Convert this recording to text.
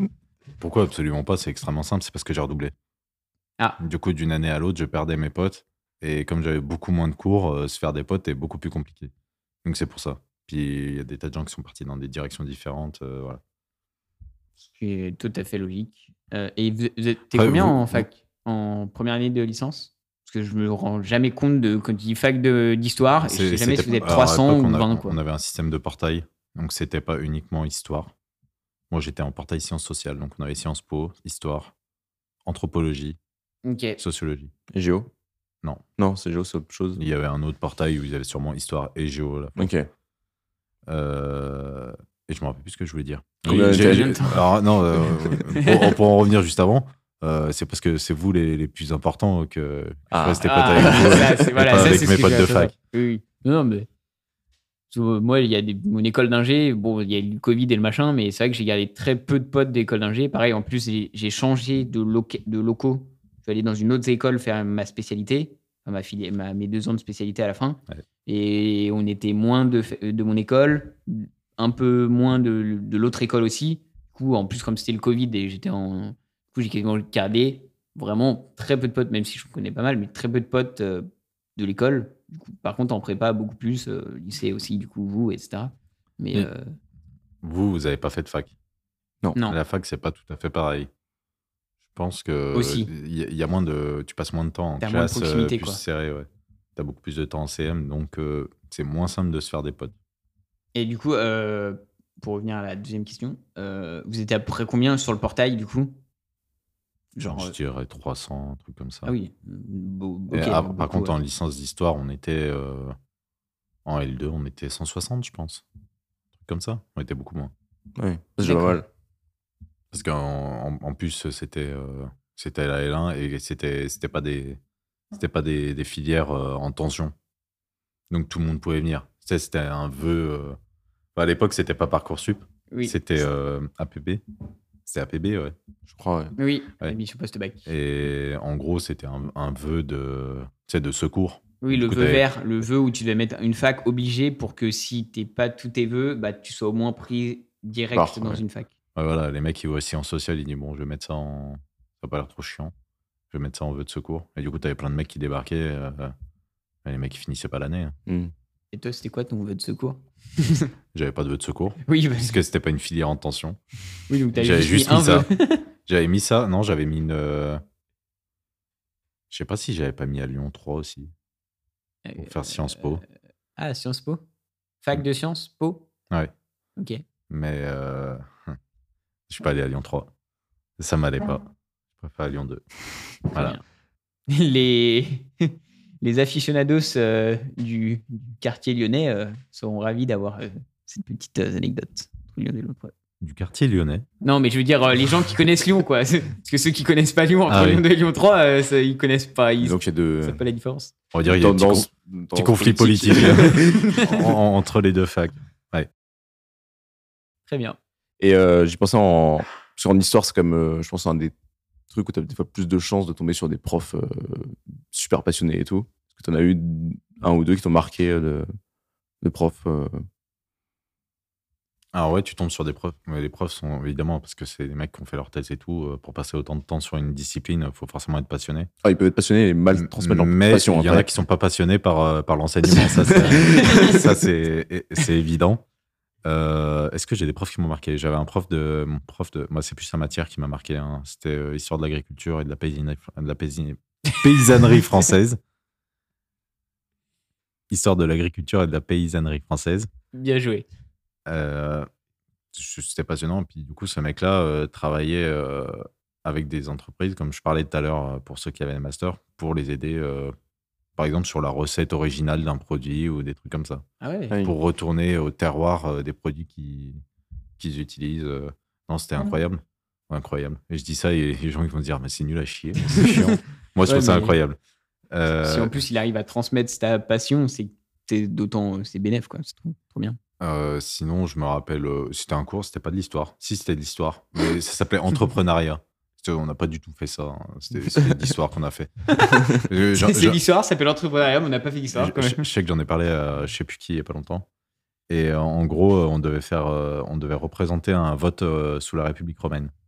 Pourquoi absolument pas C'est extrêmement simple, c'est parce que j'ai redoublé. Ah. Du coup, d'une année à l'autre, je perdais mes potes. Et comme j'avais beaucoup moins de cours, euh, se faire des potes est beaucoup plus compliqué. Donc c'est pour ça. Puis il y a des tas de gens qui sont partis dans des directions différentes. euh, voilà. Ce qui est tout à fait logique. Euh, et vous, vous êtes, t'es Après, combien vous- en fac En première année de licence Parce que je me rends jamais compte de quand tu dis fac de- d'histoire, je C'est- sais Ah, jamais c'était- si vous êtes alors, à 300 l'époque, ou on a- 20 quoi. On avait un système de portail, donc c'était pas uniquement histoire. Moi, j'étais en portail sciences sociales, donc on avait sciences po, histoire, anthropologie, Ok. sociologie. Et Géo Non. Non, c'est Géo, c'est autre chose. Il y avait un autre portail où ils avaient sûrement histoire et géo. Là. Ok. Euh, et je me rappelle plus ce que je voulais dire. Combien Oui, de j'ai- tangentes j'ai- alors, non, euh, pour, pour en revenir juste avant, euh, c'est parce que c'est vous les, les plus importants que je Ah. restais pote Ah, avec vous, ça, et c'est- voilà, pas ça, avec c'est ce mes que potes je de veux savoir. fac. Oui, oui. Non, non, mais. Parce que Moi, il y a des- mon école d'ingé, bon, il y a eu le Covid et le machin, mais c'est vrai que j'ai gardé très peu de potes d'école d'ingé. Pareil, en plus, j'ai j'ai changé de, loca- de locaux. Je suis allé dans une autre école faire ma spécialité, enfin, ma fili- ma- mes deux ans de spécialité à la fin. Ouais. Et on était moins de, fa- de mon école, un peu moins de, de l'autre école aussi. Du coup, en plus, comme c'était le Covid et j'étais en. Du coup, j'ai gardé vraiment très peu de potes, même si je me connais pas mal, mais très peu de potes euh, de l'école. Du coup, par contre, en prépa, beaucoup plus, euh, lycée aussi, du coup, vous, etc. Mais Oui. euh, Vous, vous n'avez pas fait de fac. non. La fac, c'est pas tout à fait pareil. Je pense que Aussi. il y, a- il y a moins de, tu passes moins de temps en T'as moins de classe, euh, proximité, plus quoi. serré. Ouais. T'as beaucoup plus de temps en CM, donc euh, c'est moins simple de se faire des potes. Et du coup, euh, pour revenir à la deuxième question, euh, vous étiez à peu près combien sur le portail, du coup Genre. je euh, dirais 300, un truc comme ça. ah oui. Beau- Et ok, à- beaucoup, par contre, en ouais. licence d'histoire, on était. euh, en L2, on était 160, je pense. Un truc comme ça. On était beaucoup moins. Oui, c'est déjà pas D'accord. mal. Parce qu'en en, en plus, c'était euh, c'était la L1 et c'était c'était pas des c'était pas des, des filières euh, en tension. Donc tout le monde pouvait venir. Tu sais, C'était un vœu. euh, enfin, à l'époque, c'était pas parcoursup, Oui. c'était euh, APB. C'était APB, ouais. Je crois, ouais. Oui, Ouais. la mission post-bac. Et en gros, c'était un, un vœu de, tu sais, de secours Oui, le Du coup, vœu t'avais- vert, le vœu où tu devais mettre une fac obligée pour que si t'es pas tous tes vœux, bah, tu sois au moins pris direct Par- dans ouais. une fac. Ouais, voilà, les mecs, ils voient sciences sociales, ils disent bon, je vais mettre ça en. Ça va pas l'air trop chiant. Je vais mettre ça en vœu de secours. Et du coup, t'avais plein de mecs qui débarquaient. euh, euh, et les mecs, ils finissaient pas l'année. hein. Hmm. Et toi, c'était quoi ton vœu de secours J'avais pas de vœu de secours. Oui, parce Parce que- que c'était pas une filière en tension. oui donc t'avais J'avais juste, juste mis mis un ça. vœu. J'avais mis ça. Non, j'avais mis une. euh, Je sais pas si j'avais pas mis à Lyon 3 aussi. Pour Euh, faire Sciences Po. Ah, Sciences Po Fac de Sciences Po Ouais. Ok. Mais. euh, Je suis pas allé à Lyon 3. Ça m'allait pas. Ah. Je préfère à Lyon 2. Voilà. Les, les aficionados euh, du, du quartier lyonnais euh, seront ravis d'avoir euh, cette petite euh, anecdote. entre Lyon et l'autre. Du quartier lyonnais. Non, mais je veux dire, euh, les gens qui connaissent Lyon, quoi. Parce que ceux qui connaissent pas Lyon, entre Ah oui. euh, Lyon 2 et Lyon 3, euh, ça, ils connaissent pas. Ils Donc il y a ils de savent pas la différence. On va dire, il y a un petit con- tendance- petit tendance conflit politique en- en- entre les deux facs. Très bien. Et euh, j'ai pensé en. Sur en histoire, c'est comme. euh, je pense c'est un des trucs où tu as des fois plus de chances de tomber sur des profs euh, super passionnés et tout. Parce que tu en as eu un ou deux qui t'ont marqué euh, de, de profs. euh, Alors Ah ouais, tu tombes sur des profs. Mais les profs sont évidemment, parce que c'est des mecs qui ont fait leur thèse et tout, euh, pour passer autant de temps sur une discipline, il faut forcément être passionné. Ah, ils peuvent être passionnés et mal transmettre Mais leur passion. il y en après. a qui sont pas passionnés par, euh, par l'enseignement, ça c'est ça, c'est c'est évident. Euh, Est-ce que j'ai des profs qui m'ont marqué J'avais un prof de mon prof de moi c'est plus sa matière qui m'a marqué. hein. C'était euh, histoire de l'agriculture et de la, paysina- de la paysina- paysannerie française. Histoire de l'agriculture et de la paysannerie française. Bien joué. Euh, c- c'était passionnant. Puis du coup, ce mec-là euh, travaillait euh, avec des entreprises, comme je parlais tout à l'heure, euh, pour ceux qui avaient les masters, pour les aider, euh, par exemple, sur la recette originale d'un produit ou des trucs comme ça, Ah ouais. Oui. pour retourner au terroir euh, des produits qui- qu'ils utilisent. euh. Non, c'était incroyable. Incroyable. Et je dis ça, et les gens ils vont se dire, mais c'est nul à chier. c'est chiant. Moi, je Ouais, trouve ça mais- incroyable. Euh, Si en plus il arrive à transmettre ta passion, c'est que t'es d'autant. euh, C'est bénéf, quoi. C'est trop, trop bien. Euh, sinon, je me rappelle, euh, c'était un cours, c'était pas de l'histoire. Si, c'était de l'histoire, mais ça s'appelait entrepreneuriat. C'était- On n'a pas du tout fait ça. hein. C'était c'était de l'histoire qu'on a fait. Je- je- C'est je- l'histoire, ça s'appelle l'entrepreneuriat, mais on n'a pas fait d'histoire. quand je, je même. sais que j'en ai parlé à je sais plus qui il y a pas longtemps. Et euh, en gros, euh, on devait faire, euh, on devait représenter un vote euh, sous la République romaine.